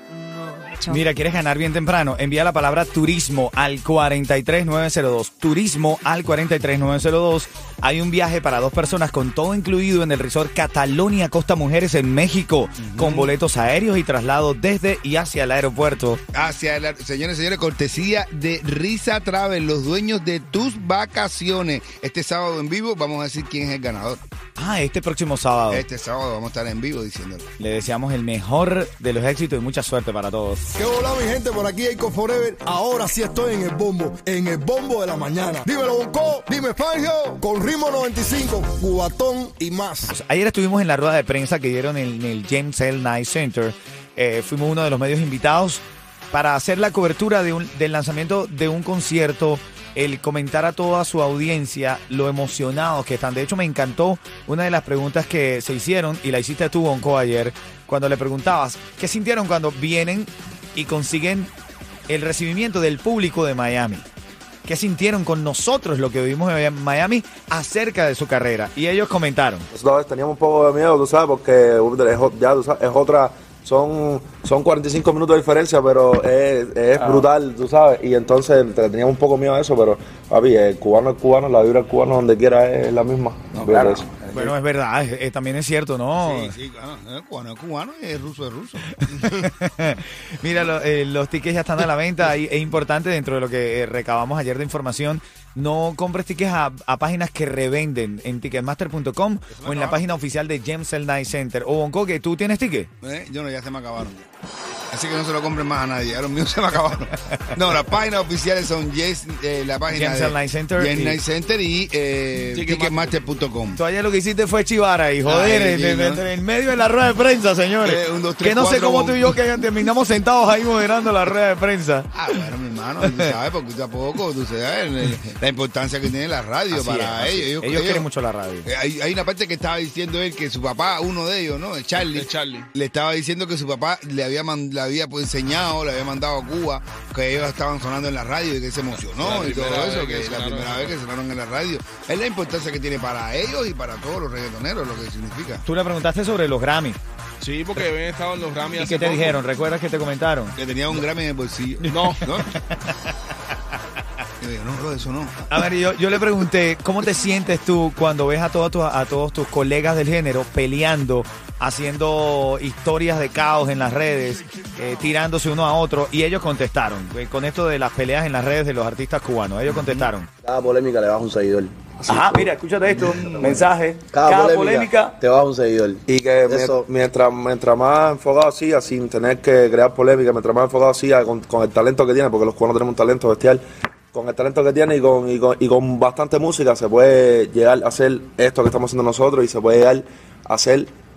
Mira, ¿quieres ganar bien temprano? Envía la palabra turismo al 43902. Turismo al 43902. Hay un viaje para dos personas con todo incluido en el resort Catalonia Costa Mujeres en México, con boletos aéreos y traslados desde y hacia el aeropuerto. Hacia la, señores y señores, cortesía de Risa Travel, los dueños de tus vacaciones. Este sábado en vivo vamos a decir quién es el ganador. Ah, este próximo sábado. Este sábado vamos a estar en vivo diciéndolo. Le deseamos el mejor de los éxitos y mucha suerte para todos. ¿Qué hola mi gente? Por aquí Eiko Forever. Ahora sí estoy en el bombo, en el bombo de la mañana. Dímelo Bonco, dime Fangio, con ritmo 95, cubatón y más. Ayer estuvimos en la rueda de prensa que dieron en el James L. Knight Center. Eh, fuimos uno de los medios invitados para hacer la cobertura de un- del lanzamiento de un concierto, el comentar a toda su audiencia lo emocionados que están. De hecho, me encantó una de las preguntas que se hicieron y la hiciste tú, Bonco, ayer, cuando le preguntabas, ¿qué sintieron cuando vienen y consiguen el recibimiento del público de Miami? ¿Qué sintieron con nosotros lo que vivimos en Miami acerca de su carrera? Y ellos comentaron. Nosotros teníamos un poco de miedo, tú sabes, porque es, ya, tú sabes, es otra, son, son 45 minutos de diferencia, pero es, es brutal, tú sabes, y entonces te- teníamos un poco miedo a eso, pero papi, el cubano es cubano, la vibra del cubano donde quiera es la misma. De eso. Bueno, es verdad, es- también es cierto, ¿no? Sí, sí, claro. Cubano es cubano y es ruso es ruso. Mira, lo- eh, los tickets ya están a la venta. y es importante dentro de lo que eh, recabamos ayer de información. No compres tickets a, a páginas que revenden en ticketmaster.com o en la página oficial de James. Night Center. O Bonco, que tú tienes ticket. ¿Eh? Yo no, ya se me acabaron. Así que no se lo compren más a nadie. Ya los míos se me acabaron. No, las páginas oficiales son Yes, eh, la página James de. Night Center James y- Night Center y eh, Ticketmaster.com. Tú ayer lo que hiciste fue chivar ahí, joder, Ay, en, en- medio de la rueda de prensa, señores. Eh, un, dos, tres, que no sé cómo tú y yo que terminamos sentados ahí moderando la rueda de prensa. Ah, bueno, hermano, tú sabes, porque tú a poco, tú sabes la importancia que tiene la radio Así para es, ellos. es. Ellos quieren mucho la radio. Eh, Hay, hay una parte que estaba diciendo él que su papá, uno de ellos, ¿no? El Charlie, El Charlie. le estaba diciendo que su papá le había, man- le había pues, enseñado, le había mandado a Cuba, que ellos estaban sonando en la radio y que se emocionó La y todo eso, que que, la primera vez que sonaron en la radio. Es la importancia que tiene para ellos y para todos los reggaetoneros, lo que significa. Tú le preguntaste sobre los Grammy. Sí, porque habían estado en los Grammy ¿Y hace qué te poco. dijeron? ¿Recuerdas que te comentaron? Que tenía un Grammy en el bolsillo. No. ¿No? Yo digo, no, bro, eso no. A ver, yo, yo le pregunté, ¿cómo te sientes tú cuando ves a todos, tus, a todos tus colegas del género peleando, haciendo historias de caos en las redes, eh, tirándose uno a otro? Y ellos contestaron, eh, con esto de las peleas en las redes de los artistas cubanos, ellos contestaron. Cada polémica le baja un seguidor. Ajá, mira, escúchate esto, mensaje. Cada, polémica, te baja un seguidor. Y que Eso- mientras, mientras más enfocado siga, sin tener que crear polémica, mientras más enfocado siga con, con el talento que tiene, porque los cubanos tenemos un talento bestial, con el talento que tiene y con, y con, y con bastante música se puede llegar a hacer esto que estamos haciendo nosotros y se puede llegar a hacer